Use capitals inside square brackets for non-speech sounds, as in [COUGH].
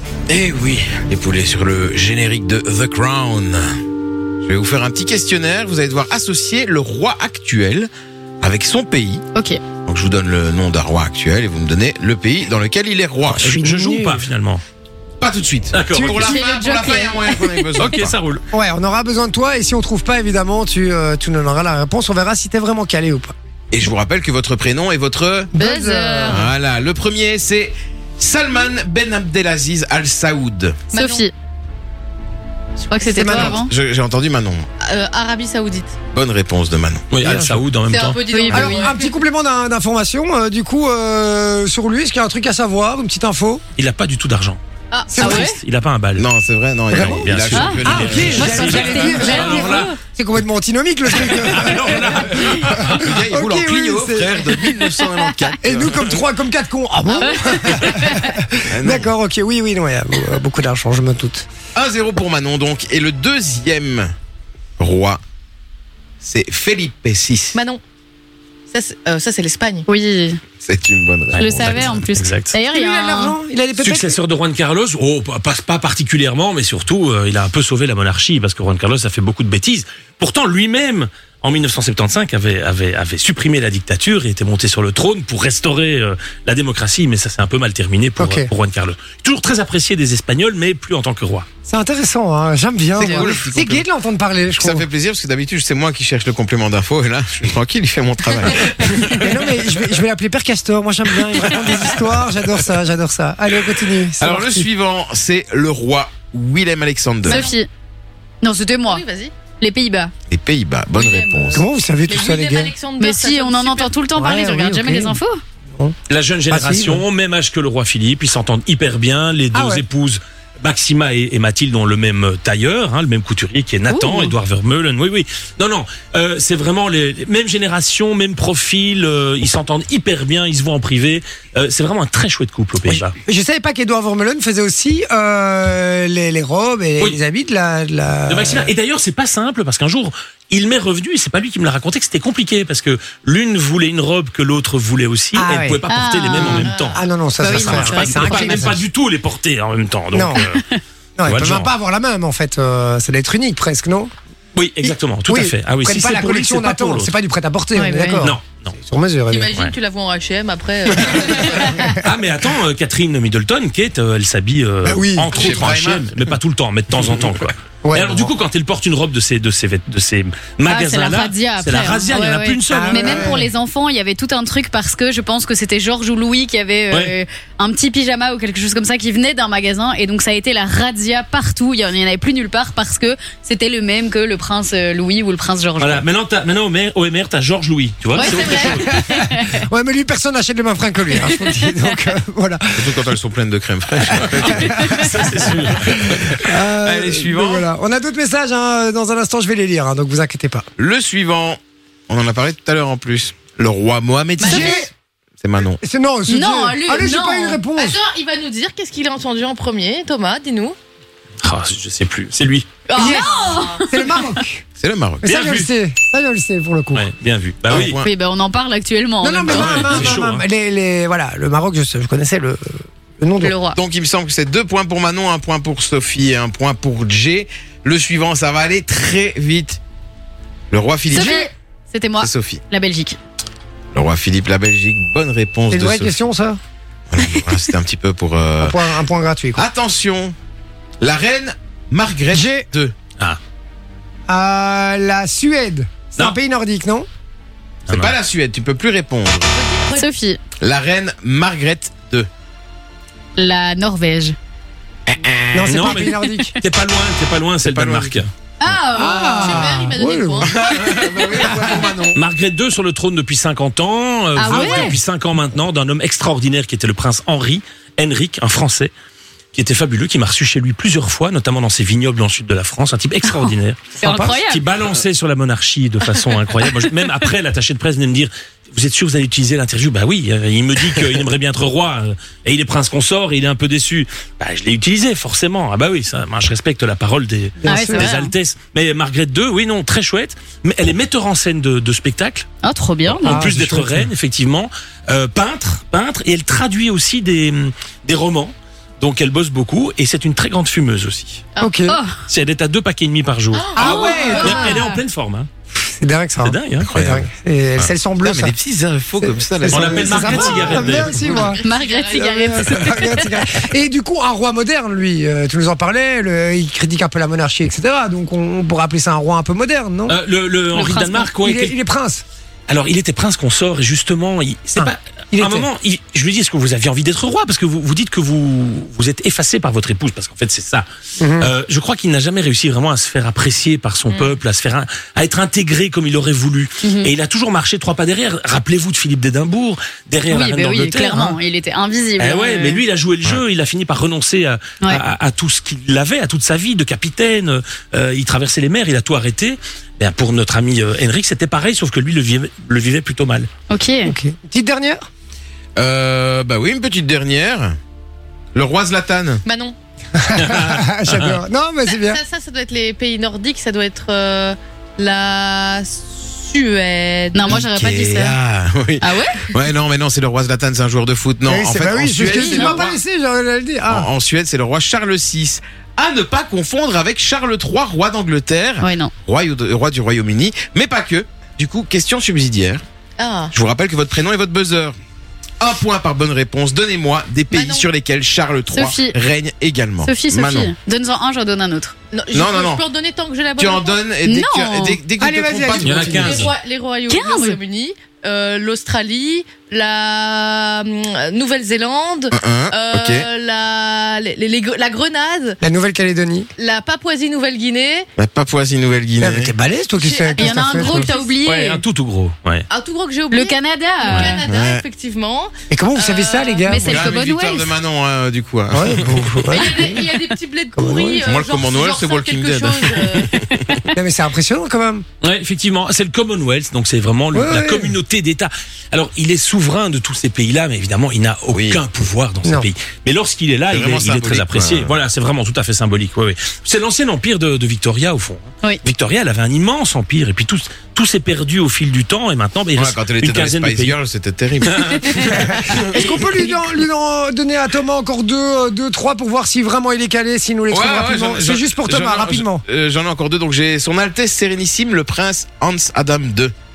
Eh oui, les poulets sur le générique de The Crown. Je vais vous faire un petit questionnaire. Vous allez devoir associer le roi actuel avec son pays. Ok. Donc je vous donne le nom d'un roi actuel et vous me donnez le pays dans lequel il est roi. je suis Je joue ou nul. pas finalement Pas tout de suite. D'accord. Pour la J'ai fin, le pour la fin, joker. il y a moyen qu'on ait besoin. Ok, ça roule. Ouais, on aura besoin de toi et si on trouve pas, évidemment, tu, euh, tu nous donneras la réponse. On verra si t'es vraiment calé ou pas. Et je vous rappelle que votre prénom est votre... Buzzer. Voilà, le premier c'est Salman Ben Abdelaziz Al Saoud. Manon. Sophie. Je crois que c'était C'est toi Manon. avant. Je- J'ai entendu Manon. Euh, Arabie Saoudite. Bonne réponse de Manon. Oui, Bien Al joué. Saoud en même C'est un temps. peu dit. Alors, un petit complément d'in- d'information, euh, du coup, euh, sur lui, est-ce qu'il y a un truc à savoir, une petite info Il a pas du tout d'argent. Ah, C'est ah ouais Triste, il a pas un bal. Non, c'est vrai, non, il a, Vraiment il a Bien sûr. champion Ah, du ok, monde. je- Moi, je pensais que j'allais c'était- dire, j'allais dire. C'est complètement antinomique le [LAUGHS] truc. Le gars, il roule Ok, en Clio, oui, c'est- frère, de 1994. Et nous, comme trois, comme quatre cons. Ah [LAUGHS] bon Ah, non. D'accord, ok, oui, oui, non, il y a euh, beaucoup d'argent, je me doute. 1-0 pour Manon donc. Et le deuxième roi, c'est Felipe VI. Manon. Ça, c'est euh, ça, c'est l'Espagne. Oui. C'est une bonne Je réponse. le savais en plus. Exact. D'ailleurs, il y Lui, a un- il a des pépettes. Successeur de Juan Carlos, oh, pas- pas, pas particulièrement, mais surtout, euh, il a un peu sauvé la monarchie parce que Juan Carlos a fait beaucoup de bêtises. Pourtant, lui-même, en 1975, avait, avait, avait supprimé la dictature et était monté sur le trône pour restaurer euh, la démocratie, mais ça s'est un peu mal terminé pour, Ok. euh, pour Juan Carlos. Toujours très apprécié des Espagnols, mais plus en tant que roi. C'est intéressant, hein, j'aime bien. C'est moi. cool, C'est gai de l'entendre parler, je Ça trouve. fait plaisir parce que d'habitude c'est moi qui cherche le complément d'info et là je suis tranquille, il fait mon travail. Mais non, mais je vais, je vais l'appeler Père Castor, moi j'aime bien, il me raconte des histoires, j'adore ça, j'adore ça. Allez, on continue. [LAUGHS] c'est Alors le parti. suivant, c'est le roi Willem Alexander Sophie. bah. Non, c'était moi. Oui, vas-y. Les Pays-Bas. des Pays-Bas. Bonne Willem. réponse. Comment vous savez tout ça, les gars Mais si, on en entend tout le temps parler. Ouais, Je regarde oui, jamais ok. les infos. La jeune génération, même âge que le roi Philippe, ils s'entendent hyper bien. Les deux Ah ouais. épouses, Maxima et, et Mathilde, ont le même tailleur, hein, le même couturier qui est Nathan, Ouh. Edouard Vermeulen. Oui, oui. Non, non. euh, c'est vraiment les les mêmes générations, même profil. euh, ils s'entendent hyper bien. Ils se voient en privé. Euh, c'est vraiment un très chouette couple aux Pays-Bas. Je savais pas qu'Edouard Vermeulen faisait aussi euh, les, les robes et Oui. les habits de la. de la- de Maxima. Et d'ailleurs, c'est pas simple parce qu'un jour, il m'est revenu et c'est pas lui qui me l'a raconté que c'était compliqué parce que l'une voulait une robe que l'autre voulait aussi Ah et elle ouais. pouvait pas porter Ah. les mêmes en même temps. Ah non, non, ça, Bah ça, oui, ça non, marche c'est pas, vrai que c'est On un peut crime, même ça. pas du tout les porter en même temps. Donc, Non. euh, Non, ils Ouais, peuvent genre. même pas avoir la même en fait, euh, ça doit être unique presque, non oui, exactement, tout Oui, à fait. Ah ils oui, prennent si pas c'est la pour lui, collection c'est pas pour Nathan, l'autre. c'est pas du prêt-à-porter, Ouais, on est ouais. d'accord Non, non. Sur mesure, évidemment. Imagine, Ouais. tu la vois en HM après. euh, Ah mais attends, euh, Catherine Middleton, Kate, euh, elle s'habille euh, Bah oui, entre chez autres en Primark. H&M, mais pas tout le temps, mais de temps en temps quoi. [LAUGHS] Ouais, Et bon. alors du coup, quand elle porte une robe de ces de ces vêt- de ces Ah, c'est la magasins là, razzia c'est la après, hein. razzia, il y en Ouais, a plus ouais. une seule. hein. Mais ouais, même ouais. pour les enfants, il y avait tout un truc parce que je pense que c'était Georges ou Louis qui avait euh, Ouais. un petit pyjama ou quelque chose comme ça qui venait d'un magasin et donc ça a été la razzia partout. Il y en il y en avait plus nulle part parce que c'était le même que le prince euh, Louis ou le prince Georges. Voilà, maintenant, t'as- maintenant au maire- au MR, t'as Georges Louis, tu vois. [LAUGHS] Ouais, c'est c'est autre chose. vrai. Ouais, mais lui, personne n'achète les mêmes fringues que lui. hein, je vous le dis. donc euh, [LAUGHS] voilà. Surtout quand elles sont pleines de crème fraîche. Ça, c'est sûr. Euh, Allez, suivant. donc voilà. On a d'autres messages, hein, dans un instant, je vais les lire, hein, donc vous inquiétez pas. Le suivant, on en a parlé tout à l'heure en plus. Le roi Mohamed VI. J'ai- C'est Manon. C'est non, c'est Non, Dieu. lui, Allez, j'ai non. Bah, pas eu de réponse. Attends, il va nous dire qu'est-ce qu'il a entendu en premier. Thomas, dis-nous. Ah, je sais plus. C'est lui. Ah, Yes. C'est le Maroc. C'est le Maroc. Mais ça, Bien je le vu. sais. Ça, je le sais pour le coup. Ouais, bien vu. Bah Un oui. point. Oui, ben on en parle actuellement. Non, en non, même mais temps. non, non, c'est chaud, non, non, hein. les, les- voilà, le Maroc, je, sais- je connaissais le, le nom de. le roi. Donc il me semble que c'est deux points pour Manon, un point pour Sophie et un point pour Jay. Le suivant, ça va aller très vite. Le roi Philippe. Sophie, c'était moi, C'est Sophie. la Belgique. Le roi Philippe, la Belgique. Bonne réponse C'est de une vraie Sophie. question, ça Voilà, C'était un petit peu pour. euh, Ah. un point, un point gratuit, quoi. Attention, la reine Margaret II. Euh, la Suède. C'est Non. un pays nordique, non C'est Ah, pas la Suède, tu peux plus répondre. Sophie, La reine Margaret II. la Norvège. Non, c'est Eh non, pas un mais- pays [LAUGHS] nordique. T'es pas loin, t'es pas loin, c'est le pas loin. Danemark. Ah, Super, il m'a donné ouais. le point. Margaret II sur le trône depuis 50 ans, euh, Ah veuve ouais depuis 5 ans maintenant d'un homme extraordinaire qui était le prince Henri, Henrik, un Français, qui était fabuleux, qui m'a reçu chez lui plusieurs fois, notamment dans ses vignobles dans le sud de la France, un type extraordinaire, [LAUGHS] C'est incroyable. qui balançait sur la monarchie [LAUGHS] de façon incroyable. Moi, je- même après, l'attaché de presse venait me dire. Vous êtes sûr que vous allez utiliser l'interview Bah oui, euh, il me dit qu'il aimerait bien être roi euh, et il est prince consort et il est un peu déçu. Bah je l'ai utilisé forcément. Ah bah oui, ça, moi, je respecte la parole des, Ah ouais, sûr. c'est des vrai. hein. altesses. Mais Margrethe II, oui non, très chouette. Mais elle est metteur en scène de, de spectacle Ah, trop bien. Ah, en plus c'est d'être chouette, reine, effectivement, euh, peintre, peintre, et elle traduit aussi des, des romans. Donc elle bosse beaucoup et c'est une très grande fumeuse aussi. Ah. Ok. Oh, C'est- Elle est à deux paquets et demi par jour. Ah ouais Mais elle est en pleine forme. Hein. C'est dingue ça. C'est hein. dingue. Hein C'est dingue. Et Ouais. celles sont Putain, bleues, mais ça. des petites infos comme ça. là, C'est- On c'est- l'appelle c'est Margaret sympa, Cigarette, j'aime bien d'ailleurs. aussi, moi. Margaret Cigarette. Ah, Euh, Margaret Cigarette. Et du coup, un roi moderne, lui, euh, tu nous en parlais, le- il critique un peu la monarchie, etc. Donc on, on pourrait appeler ça un roi un peu moderne, non Euh, le, le Henri prince Danemark, ouais, il, est, quel- il est prince. alors il était prince consort et justement, il- c'est Ah, pas. il à un était. moment, il- je lui dis est-ce que vous aviez envie d'être roi parce que vous, vous dites que vous vous êtes effacé par votre épouse parce qu'en fait c'est ça. Mhm. Euh, je crois qu'il n'a jamais réussi vraiment à se faire apprécier par Mhm. son peuple, à se faire un- à être intégré comme il aurait voulu. Et il a toujours marché trois pas derrière. Rappelez-vous de Philippe d'Édimbourg, derrière la Oui, reine bah oui, d'Angleterre, hein. clairement. Il était invisible. Eh ouais, hein, mais euh. lui, il a joué le jeu, il a fini par renoncer à, Ouais. à- à tout ce qu'il avait, à toute sa vie de capitaine. Euh, il traversait les mers, il a tout arrêté. Ben, pour notre ami euh, Henrik, c'était pareil, sauf que lui le vivait, le vivait plutôt mal. Ok. Ok. Petite dernière [LAUGHS] Euh, bah oui, une petite dernière. Le roi Zlatan. Manon. Ah, J'adore. [LAUGHS] Non, mais c'est bien. Ça, ça, ça doit être les pays nordiques, ça doit être euh, la Suède. Non, Ah, moi, j'aurais pas dit ça. Ikea. Oui. Ah ouais Ouais, non, mais non, c'est le roi Zlatan, c'est un joueur de foot. Non, Eh, en c'est fait, bah en oui, Suède, c'est ce c'est que tu le m'as roi- pas laissé, j'allais le dire. en- Ah. en Suède, c'est le roi Charles VI. À ne pas confondre avec Charles III, roi d'Angleterre, Ouais, non. roi, de- roi du Royaume-Uni, mais pas que. Du coup, question subsidiaire. Ah. Je vous rappelle que votre prénom est votre buzzer. Un point par bonne réponse. Donnez-moi des pays Manon. sur lesquels Charles III Sophie. règne également. Sophie, Manon. Sophie, donne-en un, j'en donne un autre. Non, je, non, je non. peux en donner tant que j'ai la bonne. Tu en réponse. donnes et dès que, Ah, Non. dès, dès que Allez, tu te vas-y, trompes pas, allez. tu Il y en a continues. 15. Les, rois- les royaumes, Quinze. le Royaume-Uni, euh, l'Australie, la euh, Nouvelle-Zélande, Un, un, euh, ok. la, les- les- les- la Grenade, La Nouvelle-Calédonie. la Papouasie-Nouvelle-Guinée, La Papouasie-Nouvelle-Guinée. Eh, mais T'es balèze, toi, qui J'ai- sais. Il y qu'est-ce en que a t'as un fait, gros toi que t'as oublié. Ouais, un tout tout gros. Ouais. un tout gros que j'ai oublié. Le Canada. Le Ouais. Canada, Ouais. effectivement. Et comment vous savez ça, les gars mais c'est Voilà, le mais victoire de Commonwealth. Manon, hein, du coup. hein. Ouais, [LAUGHS] bon, ouais. Mais Il y, a des- il y a des petits blés de Comme pourris. Noël. Moi, le genre, Common Noël, genre, c'est sors Walking quelque Dead. chose, euh, Non, mais c'est impressionnant quand même. Ouais, effectivement, c'est le Commonwealth, donc c'est vraiment le- Ouais, la ouais. communauté d'États. Alors, il est souverain de tous ces pays-là, mais évidemment, il n'a Oui. aucun pouvoir dans ces Non. pays. Mais lorsqu'il est là, C'est il est, vraiment il est symbolique, très apprécié. quoi. Voilà, c'est vraiment tout à fait symbolique. Ouais, ouais. C'est l'ancien empire de, de Victoria, au fond. Oui. Victoria, elle avait un immense empire, et puis tout, tout s'est perdu au fil du temps, et maintenant, ben, il Ouais, reste quand elle une était dans les quinzaine de Spice pays. Girls, c'était [LAUGHS] terrible. Est-ce qu'on peut lui, don- lui don- donner à Thomas encore deux, euh, deux, trois pour voir si vraiment il est calé, s'il nous les Ouais, trouve ouais, rapidement j'en- j'en- C'est juste pour j'en ai- Thomas, rapidement. euh, J'en ai encore deux, donc j'ai Son Altesse Sérénissime, le prince Hans Adam II.